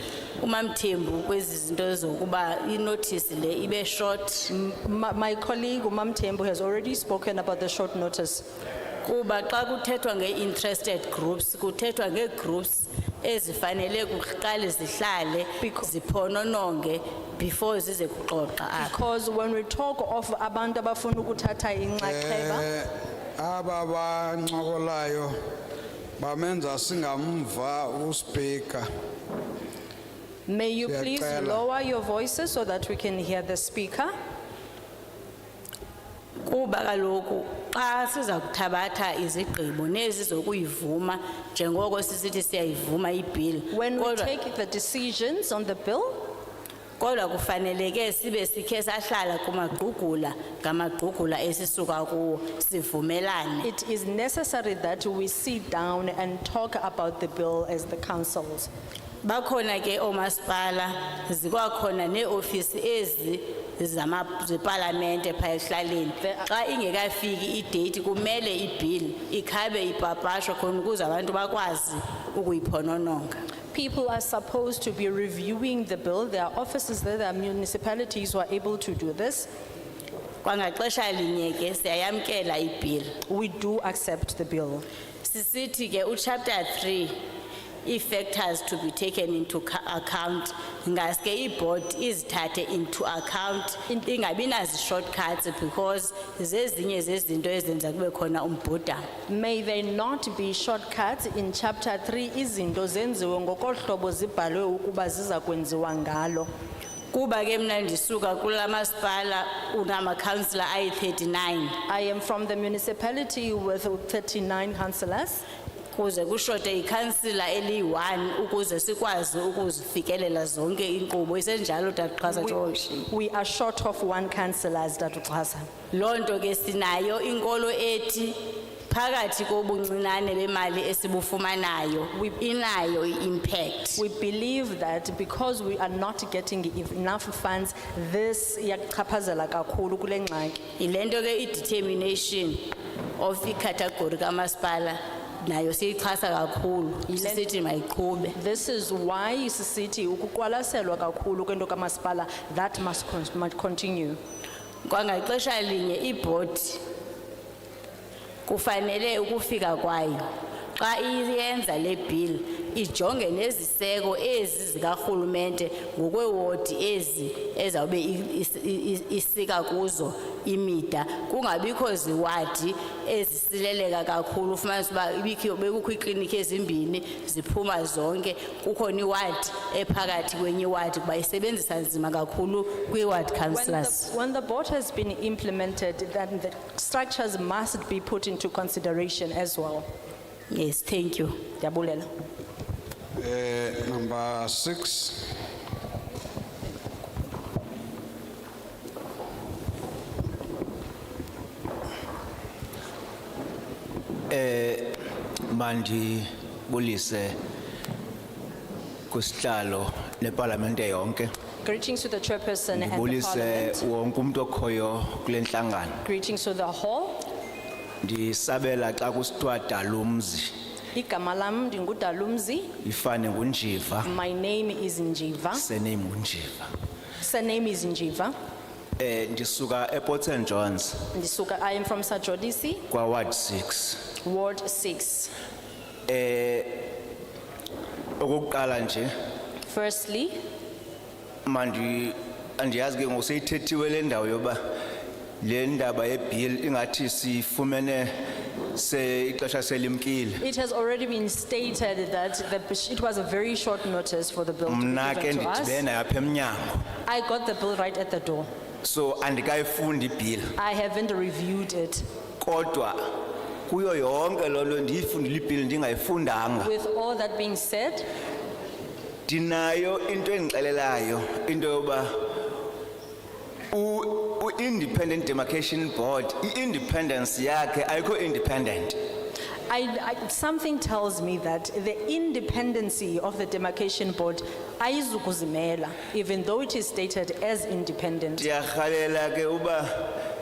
umamthembu kwezi zinto zokuba inothisi le ibe short My my colleague Umam Tembu has already spoken about the short notice. kuba xa kuthethwa nge-interested groups kuthethwa ngee-groups ezifanele kuqale zihlale Becau- ziphonononge before zize kuxoxa apha Because when we talk of abantu abafuna ukuthatha inxaxheba, Eh, aba bancokolayo bamenza singamva uspika may you please Siyacela. lower your voices so that we can hear the speaker. kuba kaloku xa siza kuthabatha izigqibo nezizokuyivuma njengoko sisithi siyayivuma ibhili When we kodwa- take the decisions on the bill, kodwa kufaneleke sibe sikhe sahlala kumagqugula ngamagqugula esisuka kuwo sivumelane it is necessary that we sit down and talk about the bill as the councils. bakhona ke oomasipala zikwakhona neeofisi ezi zama- zepalamente phaa ekuhlaleni There are- xa ingekafiki ideyithi kumele ibhili ikhabe ipapashwa khona ukuze abantu bakwazi ukuyiphonononga People are supposed to be reviewing the bill. There are offices, there there are municipalities who are able to do this. kwangaxesha linye ke siyayamkela ibhili We do accept the bill. sisithi ke uchapter 3 ii-factors to be taken into ca- account ngaske iboard izithathe into account ingabi nazi-shortcuts because zezinye zezinto ezenza kube khona umbhudamo May there not be shortcuts in chapter three, izinto zenziwe ngokohlobo zibhalwe ukuba ziza kwenziwa ngalo. kuba ke mna ndisuka kula masipala unamakhansila ayi-39 I am from the municipality with thirty-nine councillors. kuze kushote ikhansila eliyi-1 ukuze sikwazi ukuzifikelela zonke inkqubo isenjalo tatqhasa We- Joshi. We are short of one councillor, as Dr. Xhasa. loo nto ke sinayo inkolo ethi phakathi kobuncinane bemali esibufumanayo inayo i-impact We believe that because we are not getting enough funds, this yakuchaphazela kakhulu kule ngxaki. yile nto ke i-determination of ikhathagori kamasipala nayo siyixhasa kakhulu sisithi mayiqhube This is why isisithi ukuqwalaselwa kakhulu kwento kamasipala, that must con- must continue. kwangaxesha linye ibhodi kufanele ukufika kwayo xa iyenza le bill ijonge neziseko ezi zikarhulumente ngokweewodi ezi ezawube i- is- i- is- isika kuzo imida kungabikho ziwadi ezisileleka kakhulu ufumanise uba ibikho- bekukho iikliniki ezimbini ziphuma zonke kukhona iwadi ephakathi kwenye iwadi kuba isebenzisa nzima kakhulu kwi-ward When the, councillors when the board has been implemented, then the structures must be put into consideration as well. Yes, thank you. Ndiyabulela. eh number 6 mandibulise kusihlalo nepalamente yonke Greetings to the chairperson and the ndibulise parliament. wonke umuntu okhoyo kule nhlangano Greetings to the hall. ndisabela xa kusithiwa dalumzi Igama lam ndingudalumzi. ifane ngunjiva My name is Njiva. sename ngunjiva Surname is Njiva. um ndisuka eport st johns Ndisuka, I am from Sajodisi, kwaward six Eh, Ward 6. okokuqala nje Firstly, mandi andiyazi ke ngoseyithethiwe le ndawo yoba le ndaba yebill ingathi siyifumene se ixesha selimkile it has already been stated that the, it was a very short notice for the bill to be mna ke given to us. ndidibene apha emnyango I got the bill right at the door. so andikayifundi ibhili I haven't reviewed it. kodwa kuyo yonke loo nto ndiyifundile ibhili ndingayifundanga With all that being said, ndinayo into endixelelayo into yoba u- u-independent demarcation board i-independence yakhe ayikho independent I, I, something tells me that the independency of the demarcation board, ayizukuzimela, even though it is stated as independent. ndiyarhalela ke uba